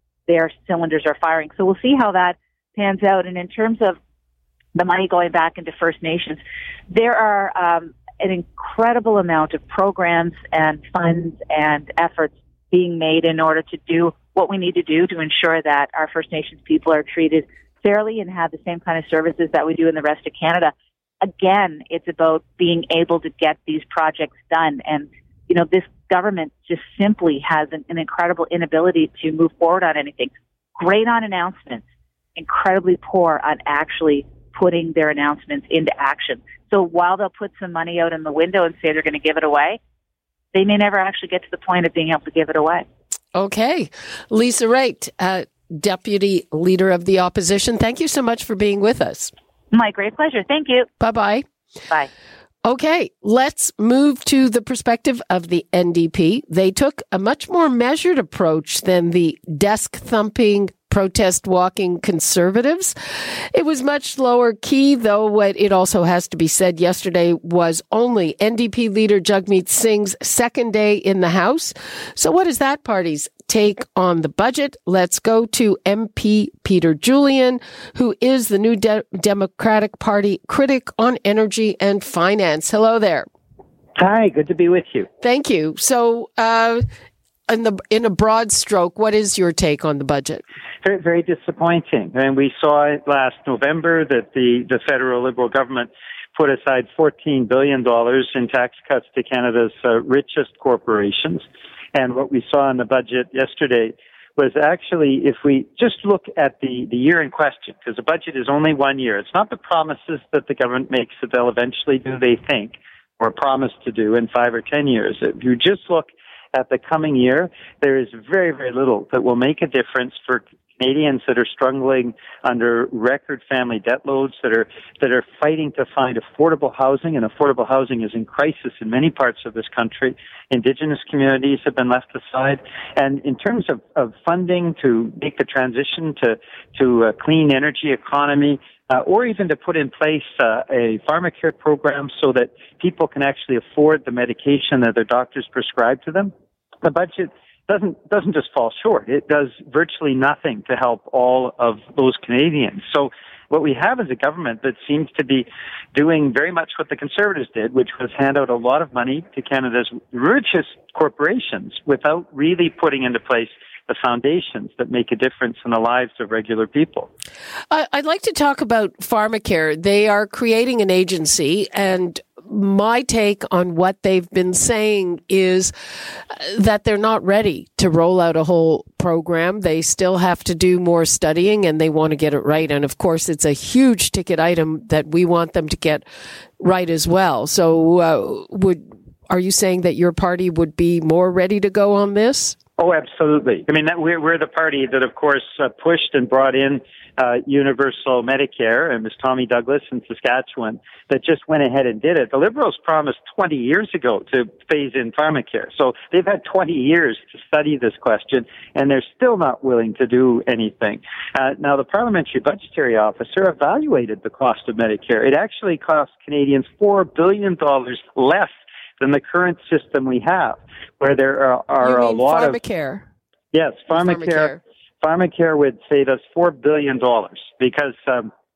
their cylinders are firing. So we'll see how that pans out. And in terms of the money going back into First Nations, there are um, an incredible amount of programs and funds and efforts being made in order to do what we need to do to ensure that our First Nations people are treated fairly and have the same kind of services that we do in the rest of Canada. Again, it's about being able to get these projects done. And, you know, this government just simply has an, an incredible inability to move forward on anything. Great on announcements, incredibly poor on actually putting their announcements into action. So while they'll put some money out in the window and say they're going to give it away, they may never actually get to the point of being able to give it away. Okay. Lisa Raitt, uh, Deputy Leader of the Opposition, thank you so much for being with us. My great pleasure. Thank you. Bye bye. Bye. Okay, let's move to the perspective of the NDP. They took a much more measured approach than the desk thumping protest walking conservatives. It was much lower key, though what it also has to be said yesterday was only NDP leader Jagmeet Singh's second day in the House. So what is that party's take on the budget? Let's go to MP Peter Julian, who is the new De- Democratic Party critic on energy and finance. Hello there. Hi, good to be with you. Thank you. So, uh, in the in a broad stroke, what is your take on the budget? Very, very disappointing. And we saw last November that the, the federal Liberal government put aside $14 billion in tax cuts to Canada's uh, richest corporations. And what we saw in the budget yesterday was actually, if we just look at the, the year in question, because the budget is only one year, it's not the promises that the government makes that they'll eventually do, they think, or promise to do in five or ten years. If you just look at the coming year, there is very, very little that will make a difference for Canadians that are struggling under record family debt loads, that are that are fighting to find affordable housing, and affordable housing is in crisis in many parts of this country. Indigenous communities have been left aside, and in terms of, of funding to make the transition to to a clean energy economy, uh, or even to put in place uh, a pharmacare program so that people can actually afford the medication that their doctors prescribe to them. The budget doesn't doesn't just fall short. It does virtually nothing to help all of those Canadians. So what we have is a government that seems to be doing very much what the Conservatives did, which was hand out a lot of money to Canada's richest corporations without really putting into place the foundations that make a difference in the lives of regular people. I'd like to talk about Pharmacare. They are creating an agency, and my take on what they've been saying is that they're not ready to roll out a whole program. They still have to do more studying and they want to get it right. And of course, it's a huge ticket item that we want them to get right as well. So, uh, would, are you saying that your party would be more ready to go on this? Oh, absolutely. I mean, that, we're, we're the party that, of course, uh, pushed and brought in uh, universal Medicare, and Ms. Tommy Douglas in Saskatchewan that just went ahead and did it. The Liberals promised 20 years ago to phase in pharmacare. So they've had 20 years to study this question, and they're still not willing to do anything. Uh, now, the Parliamentary Budgetary Officer evaluated the cost of Medicare. It actually costs Canadians $4 billion less than the current system we have, where there are, are a lot pharmacare? of yes, pharmacare. pharmacare. Pharmacare would save us four billion dollars because, um,